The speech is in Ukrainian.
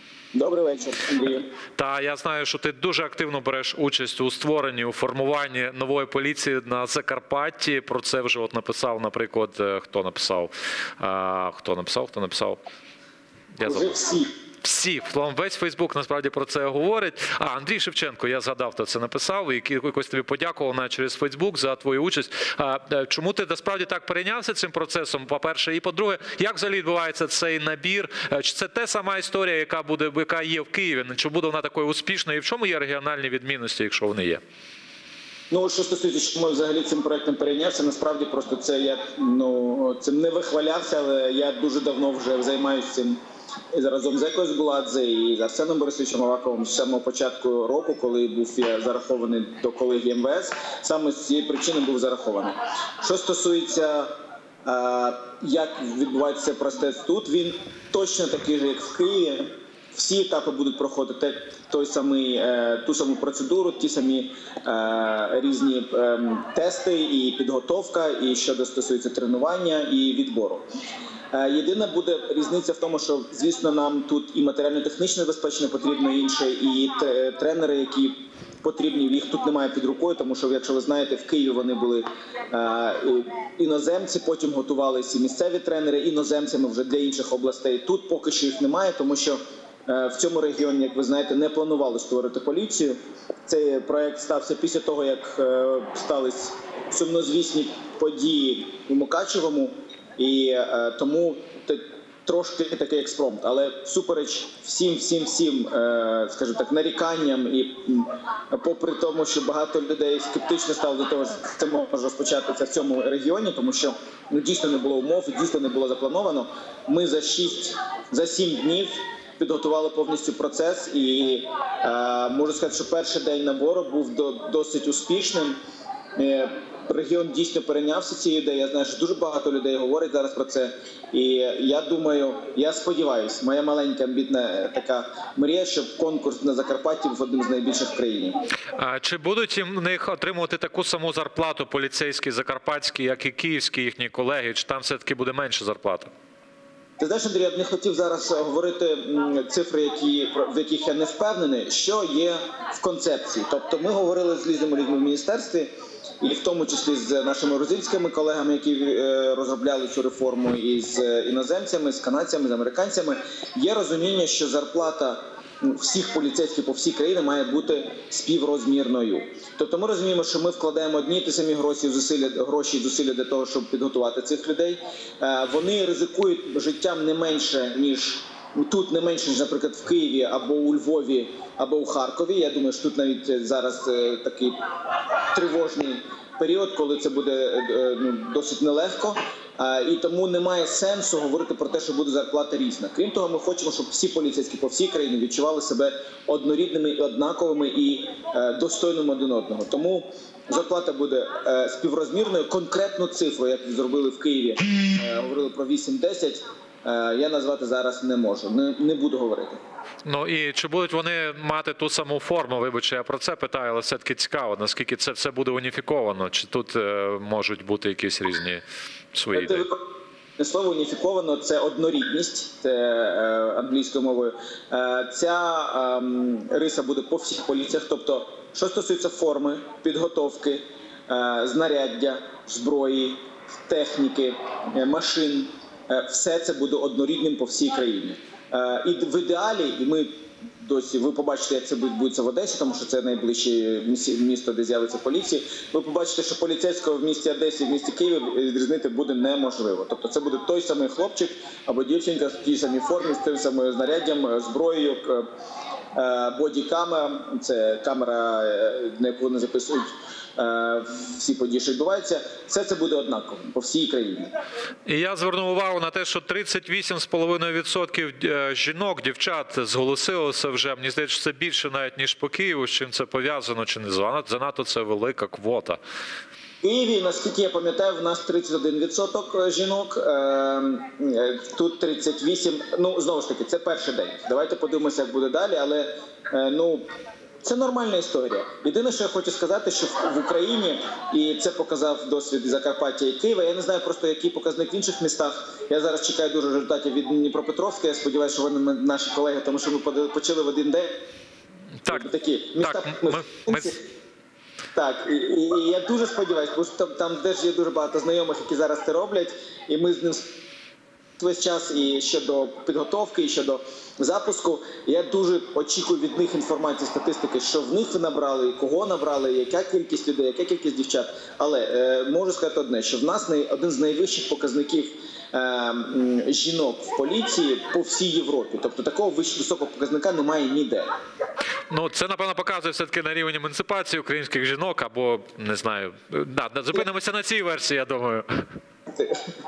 Добрий вечір, Андрію. Та я знаю, що ти дуже активно береш участь у створенні у формуванні нової поліції на Закарпатті. Про це вже от написав, наприклад, е, хто написав? А, хто написав? Хто написав? Я Уже забув. всі. Всі весь Фейсбук насправді про це говорить. А Андрій Шевченко, я згадав, хто це написав, і якось тобі подякував на через Фейсбук за твою участь. Е, чому ти насправді так перейнявся цим процесом? По перше, і по-друге, як взагалі відбувається цей набір? Е, Чи це те сама історія, яка буде яка є в Києві? Чи буде вона такою успішною? І в чому є регіональні відмінності, якщо вони є? Ну що стосується, чому я взагалі цим проектом перейнявся, насправді просто це я ну цим не вихвалявся, але я дуже давно вже займаюся цим і разом з Екою Буладзе і з Арсеном Борисовичем Аваковим з самого початку року, коли був я зарахований до колегії МВС, саме з цієї причини був зарахований. Що стосується як відбувається процес тут, він точно такий же, як в Києві. Всі етапи будуть проходити той самий, е, ту саму процедуру, ті самі е, різні е, тести і підготовка, і що стосується тренування і відбору. Е, Єдина буде різниця в тому, що звісно нам тут і матеріально-технічне забезпечення потрібно інше, і тренери, які потрібні, їх тут немає під рукою, тому що, якщо ви знаєте, в Києві вони були іноземці, потім готувалися місцеві тренери іноземцями вже для інших областей. Тут поки що їх немає, тому що в цьому регіоні, як ви знаєте, не планували створити поліцію. Цей проект стався після того, як е, стались сумнозвісні події у Мукачевому, і е, тому трошки такий експромт. Але всупереч всім, всім, всім, е, скажімо так, наріканням, і попри тому, що багато людей скептично стало до того, що це може розпочатися в цьому регіоні, тому що ну дійсно не було умов, дійсно не було заплановано. Ми за 6, за 7 днів. Підготували повністю процес, і е, можу сказати, що перший день набору був до, досить успішним. Е, Регіон дійсно перейнявся цією ідеєю. Я знаю, що дуже багато людей говорять зараз про це. І я думаю, я сподіваюся, моя маленька амбітна е, така мрія, щоб конкурс на Закарпатті був одним з найбільших в країні. А чи будуть в них отримувати таку саму зарплату поліцейські закарпатські, як і київські їхні колеги? Чи там все таки буде менша зарплата? Ти знаєш, Андрій, я б не хотів зараз говорити цифри, які в яких я не впевнений, що є в концепції. Тобто, ми говорили з різними людьми в міністерстві, і в тому числі з нашими грузинськими колегами, які е, розробляли цю реформу, і з е, іноземцями, з канадцями, з американцями. Є розуміння, що зарплата всіх поліцейських по всій країні має бути співрозмірною. Тобто ми розуміємо, що ми вкладаємо одні ті самі гроші, зусилля гроші зусилля для того, щоб підготувати цих людей. Е, Вони ризикують життям не менше ніж. Тут не менше ніж, наприклад, в Києві або у Львові, або у Харкові. Я думаю, що тут навіть е, зараз е, такий тривожний період, коли це буде ну, досить нелегко. А, І тому немає сенсу говорити про те, що буде зарплата різна. Крім того, ми хочемо, щоб всі поліцейські по всій країні відчували себе однорідними, однаковими і е, достойними один одного. Тому зарплата буде е, співрозмірною. Конкретну цифру, як зробили в Києві, е, говорили про 8-10, е, я назвати зараз не можу. Не, не буду говорити. Ну і чи будуть вони мати ту саму форму? Вибачте, я про це питаю, але все-таки цікаво, наскільки це все буде уніфіковано, чи тут е, можуть бути якісь різні свої ідеї? слово уніфіковано це однорідність це е, англійською мовою. Е, ця ем, риса буде по всіх поліціях. Тобто, що стосується форми, підготовки, е, знаряддя, зброї, техніки, е, машин, е, все це буде однорідним по всій країні. Е, і в ідеалі, і ми досі ви побачите, як це відбудеться в Одесі, тому що це найближче місто, де з'явиться поліція. Ви побачите, що поліцейського в місті Одесі, в місті Києві відрізнити буде неможливо. Тобто, це буде той самий хлопчик або дівчинка в тій самій формі, з тим самим знаряддям, е, зброєю. Е, Бодікамера, це камера, е, на яку вони записують е, всі події, що відбуваються. Все це буде однаково по всій країні. І я звернув увагу на те, що 38,5% е, жінок, дівчат зголосилося вже. Мені здається, що це більше навіть ніж по Києву. З чим це пов'язано, чи не занадто занадто це велика квота. Києві, наскільки я пам'ятаю, в нас 31% жінок, е, е, тут 38%. Ну, знову ж таки, це перший день. Давайте подивимося, як буде далі, але е, ну. Це нормальна історія. Єдине, що я хочу сказати, що в Україні, і це показав досвід Закарпаття і Києва. Я не знаю просто, який показник в інших містах. Я зараз чекаю дуже результатів від Дніпропетровська. Я сподіваюся, що вони наші колеги, тому що ми почали в один день. Так, такі міста. так, ми, ми, Так, і, і, я дуже сподіваюся, бо там, там теж є дуже багато знайомих, які зараз це роблять, і ми з ним весь час і щодо підготовки, і щодо запуску. Я дуже очікую від них інформації, статистики, що в них набрали, кого набрали, яка кількість людей, яка кількість дівчат. Але е, можу сказати одне, що в нас один з найвищих показників. е, Жінок в поліції по всій Європі, тобто такого високого показника немає ніде. Ну, це напевно показує все-таки на рівень емансипації українських жінок, або не знаю. Да, зупинимося на цій версії, я думаю.